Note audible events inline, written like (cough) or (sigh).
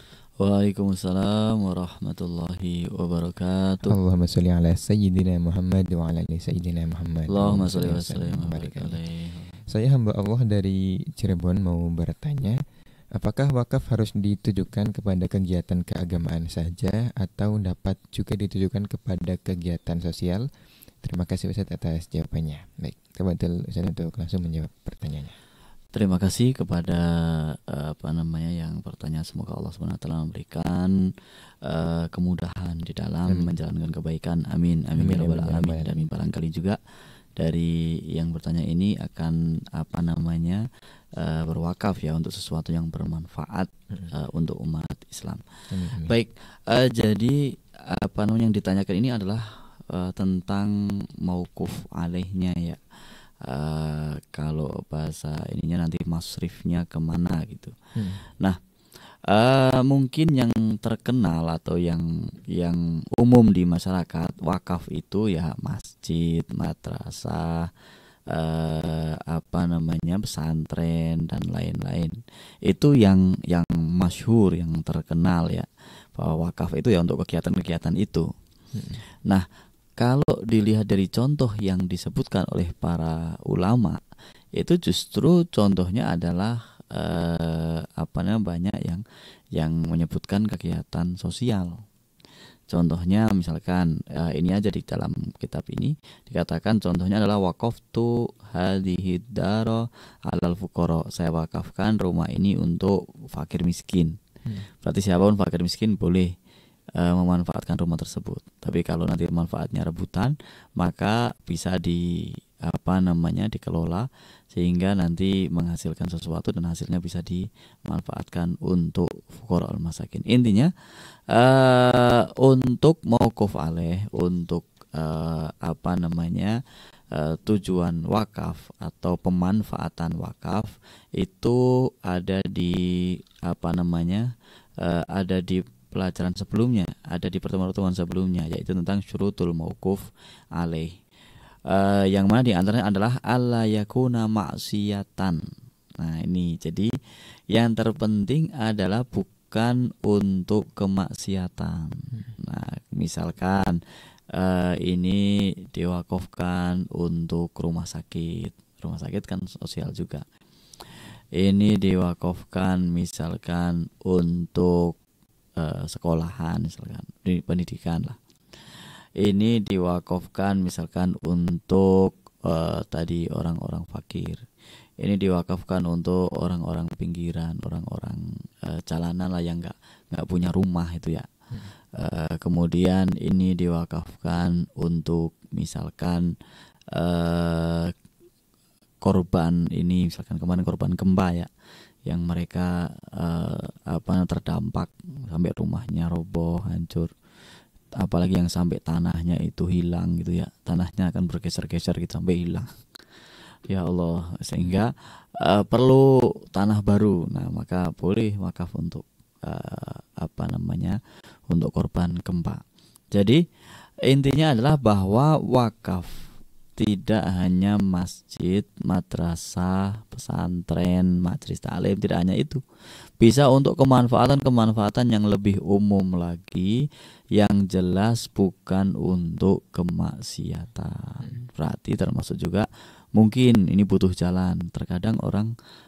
Waalaikumsalam warahmatullahi wabarakatuh. Allahumma sholli ala sayyidina Muhammad wa ala ali sayyidina Muhammad. Allahumma sholli wa sallim. Saya hamba Allah dari Cirebon mau bertanya, apakah wakaf harus ditujukan kepada kegiatan keagamaan saja atau dapat juga ditujukan kepada kegiatan sosial? Terima kasih Ustaz atas jawabannya. Baik, kebetulan Ustaz untuk langsung menjawab pertanyaannya. Terima kasih kepada eh, apa namanya yang bertanya semoga Allah SWT memberikan eh, kemudahan di dalam Amin. menjalankan kebaikan. Amin. Amin, Amin, ya rabbal amin, ya alamin. rabbal Dan barangkali juga dari yang bertanya ini akan apa namanya eh, berwakaf ya untuk sesuatu yang bermanfaat eh, untuk umat Islam. Amin, amin. Baik, eh, jadi apa namanya yang ditanyakan ini adalah eh, tentang maukuf alaihnya ya. Eh, kalau bahasa ininya nanti masrifnya ke mana gitu. Hmm. Eh, mungkin yang terkenal atau yang yang umum di masyarakat wakaf itu ya masjid, madrasah, eh, apa namanya pesantren dan lain-lain. Itu yang yang masyhur, yang terkenal ya bahwa wakaf itu ya untuk kegiatan-kegiatan itu. Hmm. Nah, kalau dilihat dari contoh yang disebutkan oleh para ulama, itu justru contohnya adalah eh, apa namanya banyak yang yang menyebutkan kegiatan sosial. Contohnya misalkan eh, ini aja di dalam kitab ini dikatakan contohnya adalah wakaf tu hadhihi daro alal fuqara. Saya wakafkan rumah ini untuk fakir miskin. Hmm. Berarti siapa pun fakir miskin boleh eh, memanfaatkan rumah tersebut. Tapi kalau nanti manfaatnya rebutan, maka bisa di apa namanya dikelola sehingga nanti menghasilkan sesuatu dan hasilnya bisa dimanfaatkan untuk fuqara al masakin. Intinya eh untuk mauquf alaih untuk eh, apa namanya eh, tujuan wakaf atau pemanfaatan wakaf itu ada di apa namanya eh, ada di pelajaran sebelumnya, ada di pertemuan-pertemuan sebelumnya yaitu tentang syurutul mauquf alaih. Eh, yang mana di antaranya adalah alla yakuna maksiatan. Nah, ini jadi yang terpenting adalah bukan untuk kemaksiatan. Nah, misalkan eh, ini diwakafkan untuk rumah sakit. Rumah sakit kan sosial juga. Ini diwakafkan misalkan untuk sekolahan misalkan di pendidikan lah. Ini diwakafkan misalkan untuk eh, tadi orang-orang fakir. Ini diwakafkan untuk orang-orang pinggiran, orang-orang eh, jalanan lah yang nggak nggak punya rumah itu ya. Eh, kemudian ini diwakafkan untuk misalkan eh, korban ini misalkan kemarin korban gempa ya yang mereka eh, apa terdampak sampai rumahnya roboh hancur. Apalagi yang sampai tanahnya itu hilang gitu ya. Tanahnya akan bergeser-geser gitu sampai hilang. (laughs) Ya Allah sehingga eh, perlu tanah baru. Nah maka boleh wakaf untuk eh, apa namanya untuk korban gempa. Jadi intinya adalah bahwa wakaf tidak hanya masjid, madrasah, pesantren, majelis taklim, tidak hanya itu. Bisa untuk kemanfaatan-kemanfaatan yang lebih umum lagi yang jelas bukan untuk kemaksiatan. Berarti termasuk juga mungkin ini butuh jalan. Terkadang orang